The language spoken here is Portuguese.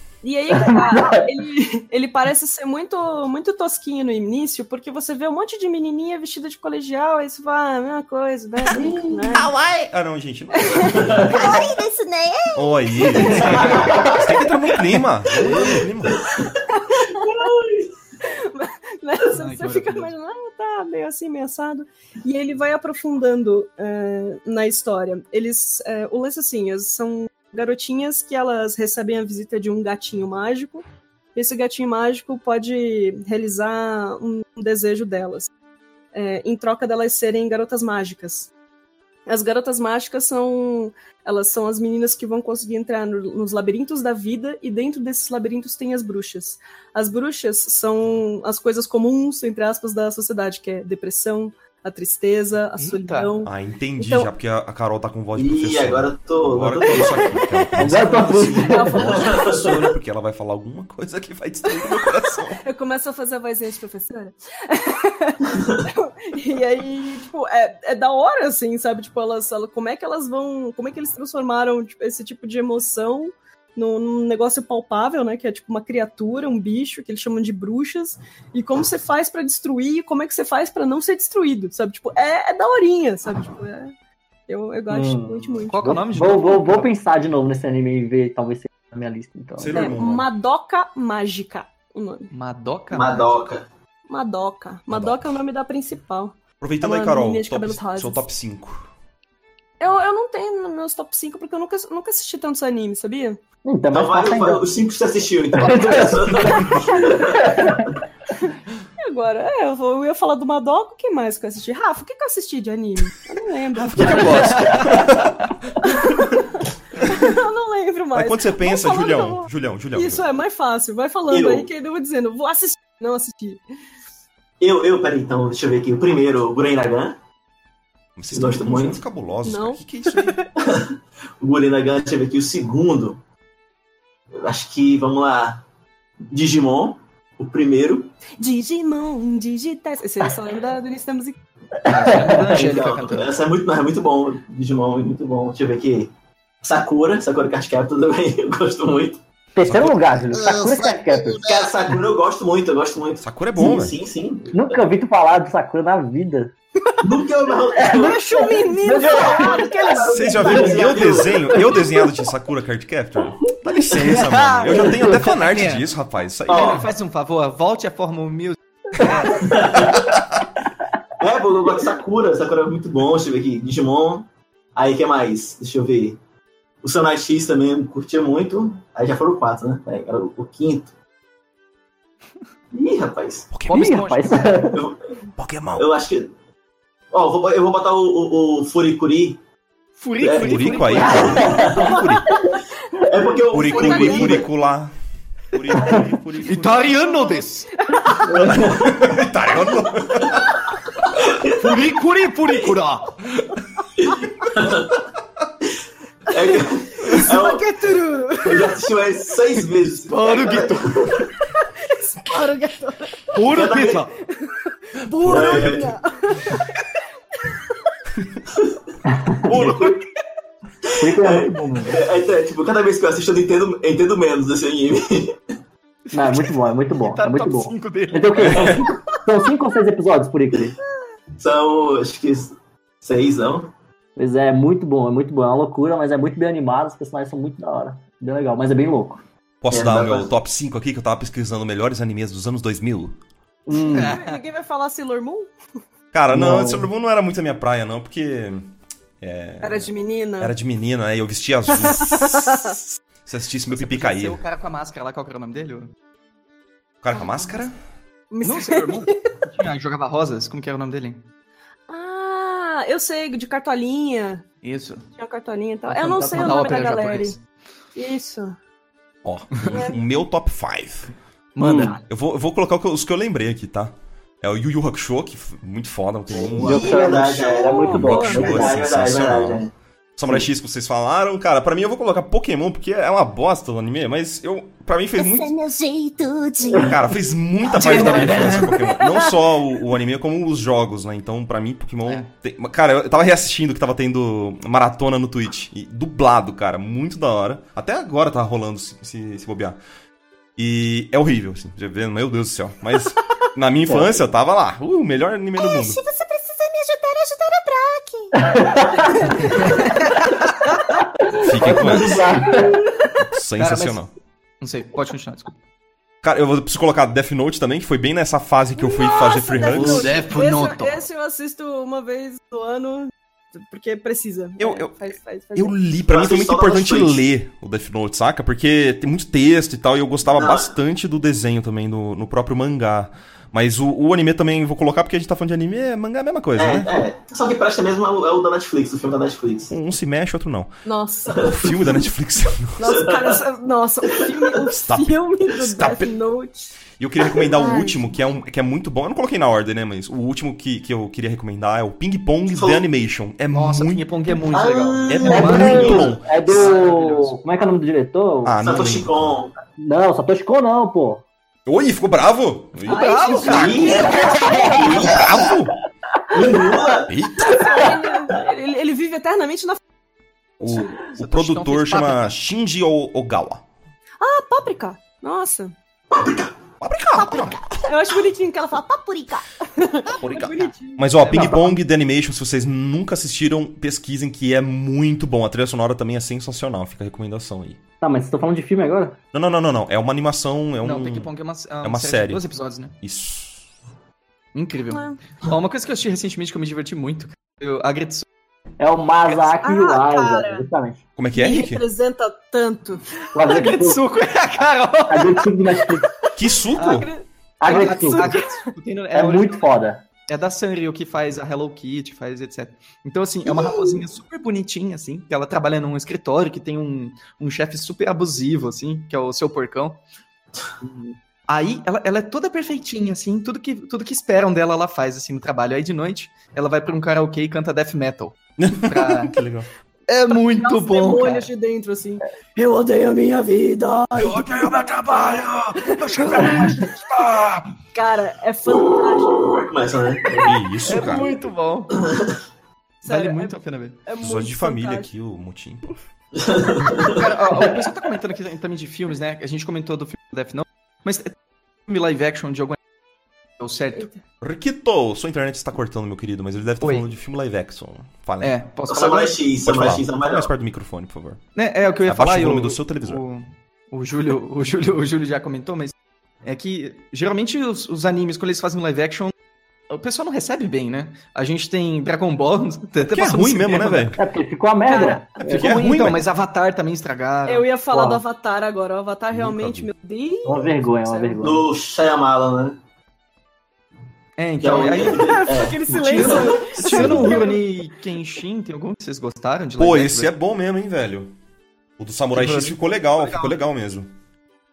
E aí, cara, ele, ele parece ser muito, muito tosquinho no início, porque você vê um monte de menininha vestida de colegial, aí você fala, ah, mesma coisa, né? né? Kawaii! Ah, não, gente. Não. Ai, desse nem. é- Oi. Você tem que entrar no clima. Tem que entrar no clima. né? Você, Ai, que você fica maravilha. imaginando, ah, tá meio assim, meio assado. E ele vai aprofundando eh, na história. Eles, eh, o lance assim, elas são garotinhas que elas recebem a visita de um gatinho mágico. Esse gatinho mágico pode realizar um desejo delas, eh, em troca delas serem garotas mágicas. As garotas mágicas são elas são as meninas que vão conseguir entrar no- nos labirintos da vida e dentro desses labirintos tem as bruxas. As bruxas são as coisas comuns, entre aspas, da sociedade, que é depressão, a tristeza, a Eita. solidão. Ah, entendi Então- já, porque a a Carol tá com voz de Ih, professora. agora eu tô. Agora Agora que eu eu tô. isso aqui, cara. Agora eu tô puto. Ela fala de professora, porque ela vai falar alguma coisa que vai destruir meu coração. Eu começo a fazer a vozinha de professora. e aí, tipo, é, é da hora, assim, sabe? Tipo, elas, elas- como é que elas vão. Como é que eles transformaram tipo, esse tipo de emoção num, num negócio palpável, né? Que é tipo uma criatura, um bicho, que eles chamam de bruxas. E como você faz pra destruir, e como é que você faz pra não ser destruído, sabe? Tipo, é, é daorinha, sabe? Tipo, é. Eu, eu gosto Hum. muito, muito. Qual que é o nome de Vou, novo? vou, vou pensar de novo nesse anime e ver, talvez seja na minha lista. Então. Seria- É Sailor Moon, né? Madoka Mágica, o nome. Madoka? Madoka. Madoka. Madoka. Madoca é o nome da principal. Aproveitando É uma aí, Carol, menina de top- cabelos rosas. seu top 5. Eu, eu não tenho nos meus top 5 porque eu nunca, nunca assisti tantos animes, sabia? Hum, tá Então mais vai, fácil vai, ainda. os cinco que você assistiu, então. E agora? É, eu, vou, eu ia falar do Madoka, o que mais que eu assisti? Rafa, o que, que eu assisti de anime? Eu não lembro. eu não lembro Mas mais. quando você pensa, falar Julião, do- Julião, Julião. Isso é mais fácil. Vai falando Eu. aí que eu vou dizendo, vou assistir, não assistir. eu, eu, peraí, então, deixa eu ver aqui. O primeiro, o Guren Lagan. Vocês Gosto estão muito muito. cabulosos, Não. cara. O que, que é isso aí? O Guren Lagan, deixa eu ver aqui. O segundo, eu acho que, vamos lá, Digimon. O primeiro. Digimon, Digitais. Esse é só lembro da- do início da música. A É, Angélica Então, cantando. essa é muito, é muito bom. Digimon é muito bom. Deixa eu ver aqui. Sakura, Sakura Card Captor também, eu gosto muito. Terceiro lugar, Júlio. Ah, Sakura Card Captors. Cara, Sakura eu gosto muito, eu gosto muito. Sakura é bom, velho. sim, sim, sim. Nunca ouvi tu falar do Sakura na vida. Nunca eu não. É, Deixa o menino falar o que ele Vocês já viram eu desenho, eu desenhado de Sakura Card Captor? Dá licença, mano. Eu já tenho até fanart disso, rapaz. Isso aí. é Ó. Guilherme, faz um favor, volte à Fórmula Music. É, pô, eu gosto de Sakura. Sakura é muito bom. Deixa eu ver aqui. Digimon. Aí, o que mais? Deixa eu ver. O Sonai X também eu curtia muito. Aí já foram quatro, né? Aí, era o, o quinto. Ih, rapaz. Bob Ih, Esponja. rapaz. é Pokémon. Eu acho que... Ó, eu vou bo- eu vou botar o, o, o Furikuri. Furico, É, Purico aí. É porque o Purico, Furikuri... purico lá. Purico, purico, purico. Então, Italiano des. é Italiano. Furicuri, furicura. É, é o, eu já assisti mais seis vezes. Paruguito. Puro pizza. Puruguita. Purico. Sakura é muito bom, mano. É, é, tipo, cada vez que eu assisto eu entendo, eu entendo menos desse anime. Não, é muito bom, é muito bom. Tá É muito top bom. 5 dele. Então o quê? São cinco- São cinco ou seis episódios por aqui. São, acho que seis, não? Pois é, é muito bom, é muito bom. É uma loucura, mas é muito bem animado. Os personagens são muito da hora. Bem legal, mas é bem louco. Posso dar o meu top 5 aqui, que eu tava pesquisando melhores animes dos anos 2000? Hum, Ninguém vai falar Sailor Moon? Cara, não, Não. Sailor Moon não era muito a minha praia, não, porque É, Era de menina. era de menina, né? Eu vestia azul. Se assistisse meu pipi Esse é caía. O cara com a máscara lá, qual que era o nome dele? O- O cara com a máscara? Miss- Não, Sailor Moon. Tinha- Jogava rosas, como que era o nome dele? Ah, eu sei, de cartolinha. Isso. Tinha uma cartolinha e tal. Fantasma Eu não sei o da nome da Ópera galera. japonês. Isso. Ó, o meu top 5. Manda. Eu vou, eu vou colocar o que eu- os que eu lembrei aqui, tá? É o Yu Yu Hakusho, que f- muito foda, não tem nenhum. Yu Yu Hakusho. era muito bom. Rock Show é Verdade, verdade, sensacional. verdade. Samurai X que vocês falaram. Cara, pra mim eu vou colocar Pokémon, porque é uma bosta o anime, mas eu, pra mim fez Esse é muito... meu jeito de. Cara, fez muita parte da minha infância Pokémon. Não só o, o anime, como os jogos, né? Então, pra mim, Pokémon... É. tem- Cara, eu tava reassistindo que tava tendo maratona no Twitch. E dublado, cara. Muito da hora. Até agora tá rolando, se, se, se bobear. E é horrível, assim. Você vê, meu Deus do céu. Mas na minha infância eu tava lá. Uh, o melhor anime do mundo. Ash, você precisa me ajudar a ajudar a Brock. Fiquem é com essa. Cara, Sensacional. Não sei, pode continuar, desculpa. Cara, eu vou preciso colocar Death Note também, que foi bem nessa fase que eu fui fazer free Death hugs. Note. Zé Funoto. Esse, esse eu assisto uma vez do ano, porque precisa. Eu- É, eu- faz- faz- faz- Eu li, pra mim Mas foi eu muito só tava importante bastante. ler o Death Note, saca? Porque tem muito texto e tal, e eu gostava Não. bastante do desenho também, do, no próprio mangá. Mas o, o anime também eu vou colocar, porque a gente tá falando de anime, é mangá é a mesma coisa, né? É, é. Só que presta mesmo é o, é o da Netflix, o filme da Netflix. Um se mexe, outro não. Nossa, O filme da Netflix. nossa, cara, essa- nossa, o filme, o Stop it. filme do Stop Death Note. E eu queria recomendar o Ai. último, que é, um, que é muito bom. Eu não coloquei na ordem, né? Mas o último que, que eu queria recomendar é o Ping Pong Falou. The Animation. É Nossa, muito. Ping Pong é muito Ah, legal. É é muito bom. bom. É do. Maravilhoso. Como é que é o nome do diretor? Ah, não. Satoshi lembro. Kon. Não, Satoshi Kon não, pô. Oi, ficou bravo? Ih, Ai, gente, Ih, é bravo? Lula. Ih, ele, ele- ele vive eternamente na O, o Satoshi Kon produtor fez chama Paprika. Shinji O- Ogawa. páprica. Nossa. Paprika! Eu acho bonitinho que ela fala Papurica. é páprica. Bonitinho. Mas ó, Ping Pong The Animation, se vocês nunca assistiram, pesquisem que é muito bom. A trilha sonora também é sensacional, fica a recomendação aí. Tá, mas vocês estão falando de filme agora? Não, não, não, não, não. É uma animação, é um. Não, Ping Pong é uma, é uma uma série, série. de 12 episódios, né? Isso. Incrível. É. Ó, uma coisa que eu assisti recentemente que eu me diverti muito. cara. Eu, a Gretsu. É o Masaki Ah, Yuasa, cara. exatamente. Como é que é, Me Rick? representa tanto. A Agretsuko, Gretsuko é a Carol. Agretsuko do Netflix. Que suco! Ah, Agretsuko. A Gretsuko tem no- É original- muito foda. É da Sanrio que faz a Hello Kitty, faz etc. Então, assim, é uma raposinha super bonitinha, assim, que ela trabalha num escritório que tem um, um chefe super abusivo, assim, que é o seu porcão. Aí ela, ela é toda perfeitinha, assim, tudo que, tudo que esperam dela ela faz, assim, no trabalho. Aí de noite ela vai pra um karaokê e canta death metal. Pra- Que legal. É Dá muito uns bom, cara. demônios de dentro, assim. Eu odeio a minha vida. Cara, é fantástico. Começa, né? Que isso, É cara. muito bom. Sério, vale muito a pena ver. é, é muito Episódio de família fantástico. aqui, o Mutim. Cara, ó, o pessoal tá comentando aqui também de filmes, né? A gente comentou do filme do Death Note, mas tem filme live action de algum deu certo. Riquito, sua internet está cortando, meu querido, mas ele deve estar Oi. falando de filme live action. Fala. É, posso falar? O Samurai agora? X, Pode Samurai falar. X é o Fala mais melhor. perto do microfone, por favor. Né, É, o que eu ia Abaixa falar. Tá o volume eu- do seu televisor. O, o Júlio, o Júlio, o Júlio já comentou, mas é que geralmente os, os animes quando eles fazem live action, o pessoal não recebe bem, né? A gente tem Dragon Ball, até Que é passou no ruim mesmo, cinema, né, velho? É porque ficou a merda. Ficou É ruim, ruim, então, velho. mas Avatar também estragaram. Eu ia falar Uau. do Avatar agora. O Avatar Nunca realmente, vi. meu Deus. É Uma vergonha, uma Sério. vergonha. Do Shyamala, né? É, Que é então, o... aí, é. Aquele silêncio. tirando, tirando o Rurouni Kenshin, tem algum que vocês gostaram de Pô, live esse é bom mesmo, hein, velho. O do Samurai Ficou- X ficou legal, ficou legal mesmo.